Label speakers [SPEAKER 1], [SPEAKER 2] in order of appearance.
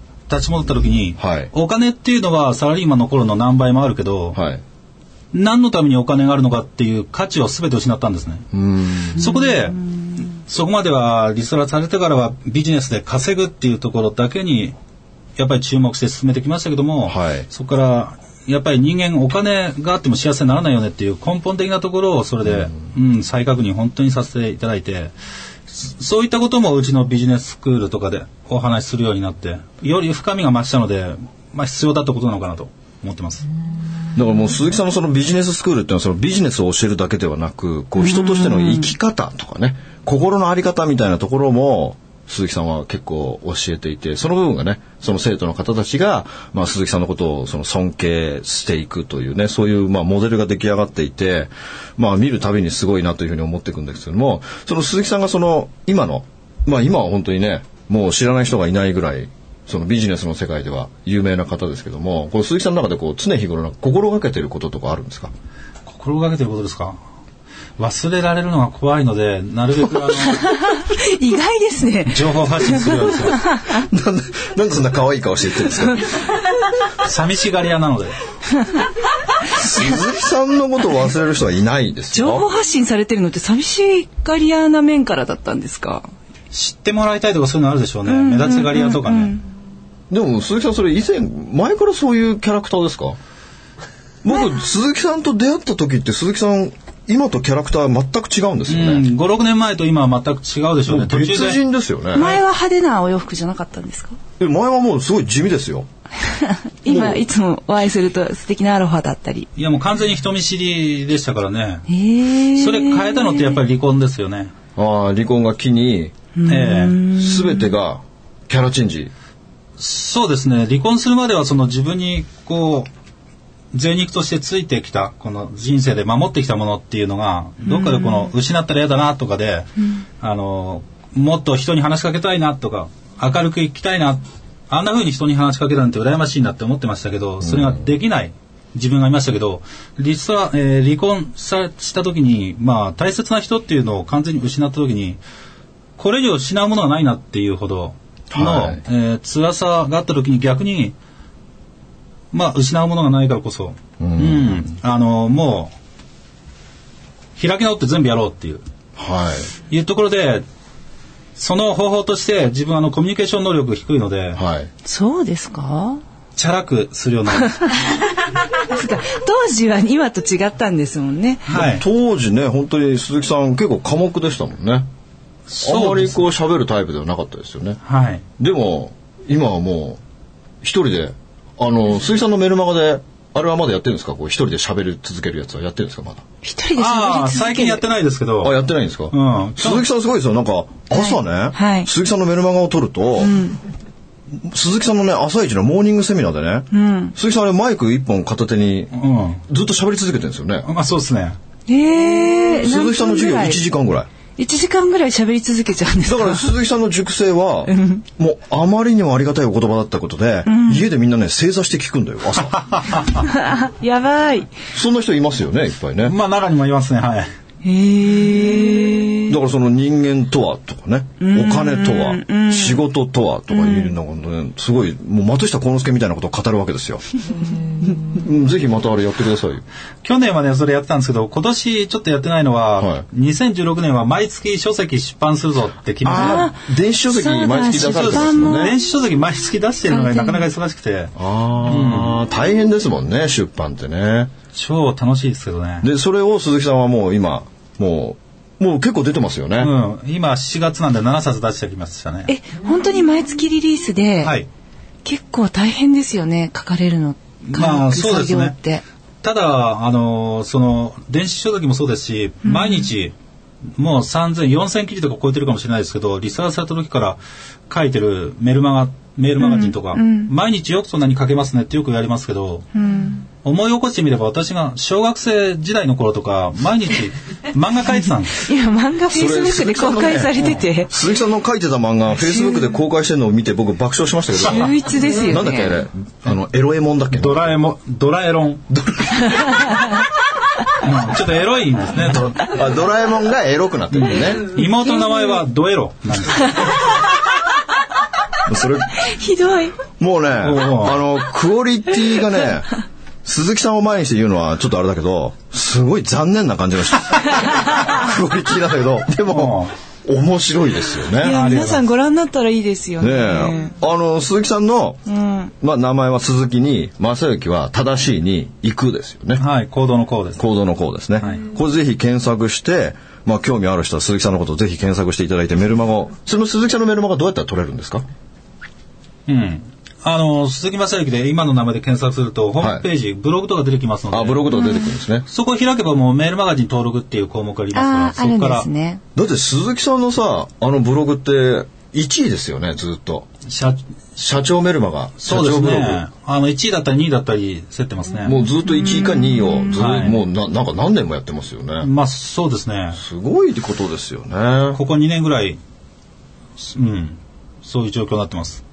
[SPEAKER 1] 立ち戻った時に、
[SPEAKER 2] はい
[SPEAKER 1] お金っていうのはサラリーマンの頃の何倍もあるけど、
[SPEAKER 2] はい
[SPEAKER 1] 何のためにお金があるのかっていう価値を全て失ったんですね。
[SPEAKER 2] うん
[SPEAKER 1] そこで、そこまではリストラされてからはビジネスで稼ぐっていうところだけに、やっぱり注目して進めてきましたけども、
[SPEAKER 2] はい
[SPEAKER 1] そこから、やっぱり人間お金があっても幸せにならないよねっていう根本的なところをそれで、うん、再確認本当にさせていただいて、そそういったこともうちのビジネススクールとかでお話しするようになって、より深みが増したので、まあ必要だってことなのかなと思ってます。
[SPEAKER 2] だからもう鈴木さんのそのビジネススクールっていうのはそのビジネスを教えるだけではなくこう人としての生き方とかね心の在り方みたいなところも鈴木さんは結構教えていてその部分がねその生徒の方たちが、まあ、鈴木さんのことをその尊敬していくというねそういうまあモデルが出来上がっていて、まあ、見るたびにすごいなというふうに思っていくんですけどもその鈴木さんがその今の、まあ、今は本当にねもう知らない人がいないぐらいそのビジネスの世界では有名な方ですけども、この鈴木さんの中でこう常日頃の心がけてることとかあるんですか。
[SPEAKER 1] 心がけてることですか忘れられるのが怖いので、なるべ くあの、
[SPEAKER 3] 意外ですね。
[SPEAKER 1] 情報発信するようにしてま
[SPEAKER 2] なんで、なんでそんな可愛い顔して言ってるんですか。
[SPEAKER 1] す。寂しがり屋なので。
[SPEAKER 2] 鈴木さんのことを忘れる人はいないです
[SPEAKER 3] 情報
[SPEAKER 2] よ。
[SPEAKER 3] 発信されてるのって寂しがり屋な面からだったんですか
[SPEAKER 1] 知ってもらいたいとかそういうのあるでしょうね。目立ちがり屋とかね。
[SPEAKER 2] でも鈴木さんそれ以前、前からそういうキャラクターですか。僕、鈴木さんと出会った時って鈴木さん、今とキャラクター全く違うんです
[SPEAKER 1] う
[SPEAKER 2] よ
[SPEAKER 1] ん、
[SPEAKER 2] ね。
[SPEAKER 1] 5、6年前と今は全く違うでしょう
[SPEAKER 2] もう
[SPEAKER 1] ね。途中
[SPEAKER 2] 別
[SPEAKER 1] で。
[SPEAKER 2] 人ですよね。
[SPEAKER 3] 前は派手なお洋服じゃなかったんですか
[SPEAKER 2] え前はもうすごい地味ですよ。
[SPEAKER 3] 今いつもお会いすると素敵なアロハだったり。
[SPEAKER 1] いやもう完全に人見知りでしたからね。
[SPEAKER 3] えー、
[SPEAKER 1] それ変えたのってやっぱり離婚ですよね。
[SPEAKER 2] ああ、離婚が機に、
[SPEAKER 1] ええ
[SPEAKER 2] すべてがキャラチェンジ。
[SPEAKER 1] そうですね。離婚するまではその自分にこう、贅肉としてついてきた、この人生で守ってきたものっていうのが、どっかでこの失ったら嫌だなとかで、あの、もっと人に話しかけたいなとか、明るく生きたいな、あんな風に人に話しかけるなんて羨ましいなって思ってましたけど、それができない自分がいましたけど、リストラ、えー離婚さした時に、まあ大切な人っていうのを完全に失った時に、これ以上失うものはないなっていうほどの、
[SPEAKER 2] はい
[SPEAKER 1] えー辛さがあった時に逆に、まあ、失うものがないからこそ、うん、あの、もう、開き直って全部やろうっていう、
[SPEAKER 2] はい。
[SPEAKER 1] いうところで、その方法として自分あのコミュニケーション能力低いので、
[SPEAKER 2] はい。
[SPEAKER 3] そうですか
[SPEAKER 1] チャラくす るようになりました。
[SPEAKER 3] 当時は今と違ったんですもんね。
[SPEAKER 1] はい。
[SPEAKER 2] 当時ね本当に鈴木さん結構寡黙でしたもんねあんまりこう喋るタイプではなかったですよね
[SPEAKER 1] はい。
[SPEAKER 2] でも今はもう一人であの鈴木さんのメルマガであれはまだやってるんですかこう一人で喋り続けるやつはやってるんですかまだ
[SPEAKER 3] 一人で
[SPEAKER 1] あ
[SPEAKER 3] 喋
[SPEAKER 1] あ、
[SPEAKER 3] り続
[SPEAKER 1] 最
[SPEAKER 3] け
[SPEAKER 1] 近やっ
[SPEAKER 3] る。
[SPEAKER 1] てないですけど。
[SPEAKER 2] あやってないんですか、
[SPEAKER 1] うん
[SPEAKER 2] 鈴木さんすごいですよなんか朝ね、
[SPEAKER 3] はい
[SPEAKER 2] 鈴木さんのメルマガを撮ると、鈴木さんのね朝一のモーニングセミナーでね、鈴木さんあれマイク一本片手に
[SPEAKER 1] う
[SPEAKER 2] ずっと喋り続けてるんですよね、
[SPEAKER 1] ん。まあそうですね。
[SPEAKER 3] ええー、
[SPEAKER 2] 鈴木さんの授業1
[SPEAKER 3] 1
[SPEAKER 2] 時間ぐらい
[SPEAKER 3] 時間ぐらい喋り続けちゃうんです
[SPEAKER 2] だ
[SPEAKER 3] か
[SPEAKER 2] から鈴木さんの塾生はもうあまりにもありがたいお言葉だったことで、家でみんなね正座して聞くんだよ朝
[SPEAKER 3] やばい。
[SPEAKER 2] そんな人いますよねいっぱいね
[SPEAKER 1] まあ中にもいますね。はい。
[SPEAKER 3] へえ。
[SPEAKER 2] だからその人間とはとかね、お金とは、仕事とはとかいうのがね、すごい、もう松下幸之助みたいなことを語るわけですよ。うんぜひまたあれやってくださいよ。
[SPEAKER 1] 去年までそれやってたんですけど、今年ちょっとやってないのは、
[SPEAKER 2] はい
[SPEAKER 1] 2016年は毎月書籍出版するぞって決めて
[SPEAKER 2] ああ、電子書籍毎月出されてます
[SPEAKER 3] そう
[SPEAKER 2] もん
[SPEAKER 3] だ
[SPEAKER 2] ね。
[SPEAKER 1] 電子書籍毎月出してるのがなかなか忙しくて、
[SPEAKER 2] ああ、大変ですもんね、出版ってね。
[SPEAKER 1] 超楽しいですけどね。
[SPEAKER 2] で、それを鈴木さんはもう今、もう、もう結構出てますよね。
[SPEAKER 1] うん。今7月なんで7冊出してきましたね。
[SPEAKER 3] え、本当に毎月リリースで、
[SPEAKER 1] はい。
[SPEAKER 3] 結構大変ですよね、書かれるの。
[SPEAKER 1] まあ
[SPEAKER 3] 書く
[SPEAKER 1] そうですね
[SPEAKER 3] 作業って。
[SPEAKER 1] ただ、あのーその、電子書籍もそうですし、毎日、もう3000、4000記事とか超えてるかもしれないですけど、リサーチされた時から書いてるメルマガ、メールマガジンとか、毎日よくそんなに書けますねってよく言われますけど、思い起こしてみれば私が小学生時代の頃とか、毎 日漫画書いてたんです。
[SPEAKER 3] いや、漫画フェイスブック
[SPEAKER 2] 鈴
[SPEAKER 3] で
[SPEAKER 2] 木さん
[SPEAKER 3] 公
[SPEAKER 2] のね
[SPEAKER 3] 開されてて、
[SPEAKER 2] 鈴木さんの書いてた漫 画、Facebook で公開してるのを見て僕爆笑しましたけ ど。
[SPEAKER 3] 秀逸ですよね。
[SPEAKER 2] なんだっけあれあの、エロエモンだっけ
[SPEAKER 1] ドラえも、ドラえろん。 うんちょっとエロいんですね。ド
[SPEAKER 2] あドラえもんがエロくなってるのね。
[SPEAKER 1] 妹の名前はドエロなんです。
[SPEAKER 2] それ、
[SPEAKER 3] ひどい。
[SPEAKER 2] もうね、あ
[SPEAKER 1] おうおう
[SPEAKER 2] の、クオリティがね、鈴木さんを前にして言うのはちょっとあれだけど、すごい残念な感じが した。クオリティなんだけど、でも、面白いですよね。
[SPEAKER 3] い
[SPEAKER 2] ね
[SPEAKER 3] や、皆さんご覧になったらいいですよ
[SPEAKER 2] え
[SPEAKER 3] ね。
[SPEAKER 2] あの、鈴木さんの、
[SPEAKER 3] うん。
[SPEAKER 2] まあ、名前は鈴木に、正幸は正しいに行くですよね。
[SPEAKER 1] はい、行動のこうです。
[SPEAKER 2] 行動のこうですね。
[SPEAKER 1] はい
[SPEAKER 2] これぜひ検索して、まあ、興味ある人は鈴木さんのことをぜひ検索していただいて、メルマガを、その鈴木さんのメルマガどうやったら取れるんですか
[SPEAKER 1] うん。あの、鈴木正幸で今の名前で検索すると、ホームページ、ブログとか出てきますので、
[SPEAKER 2] あ、ブログとか出てくるんですね。
[SPEAKER 1] そこを開けばもうメールマガジン登録っていう項目がありま
[SPEAKER 3] あ
[SPEAKER 1] す
[SPEAKER 3] あ、
[SPEAKER 1] か
[SPEAKER 3] ある
[SPEAKER 1] ら、そ
[SPEAKER 3] ん
[SPEAKER 1] こか
[SPEAKER 3] で
[SPEAKER 1] ら
[SPEAKER 3] すね。
[SPEAKER 2] だって鈴木さんのさ、あのブログって1位ですよね、ずっと。
[SPEAKER 1] 社、
[SPEAKER 2] 社長メルマガ。社
[SPEAKER 1] そうで
[SPEAKER 2] 長
[SPEAKER 1] す
[SPEAKER 2] ブログ。
[SPEAKER 1] ね。あの、1位だったり2位だったり、競ってますね。
[SPEAKER 2] もうずっと1位か2位をずっと、
[SPEAKER 1] はい
[SPEAKER 2] もうななんか何年もやってますよね。
[SPEAKER 1] まあ、そうですね。
[SPEAKER 2] すごいことですよね。ま
[SPEAKER 1] ここ2年ぐらい、うん、そういう状況になってます。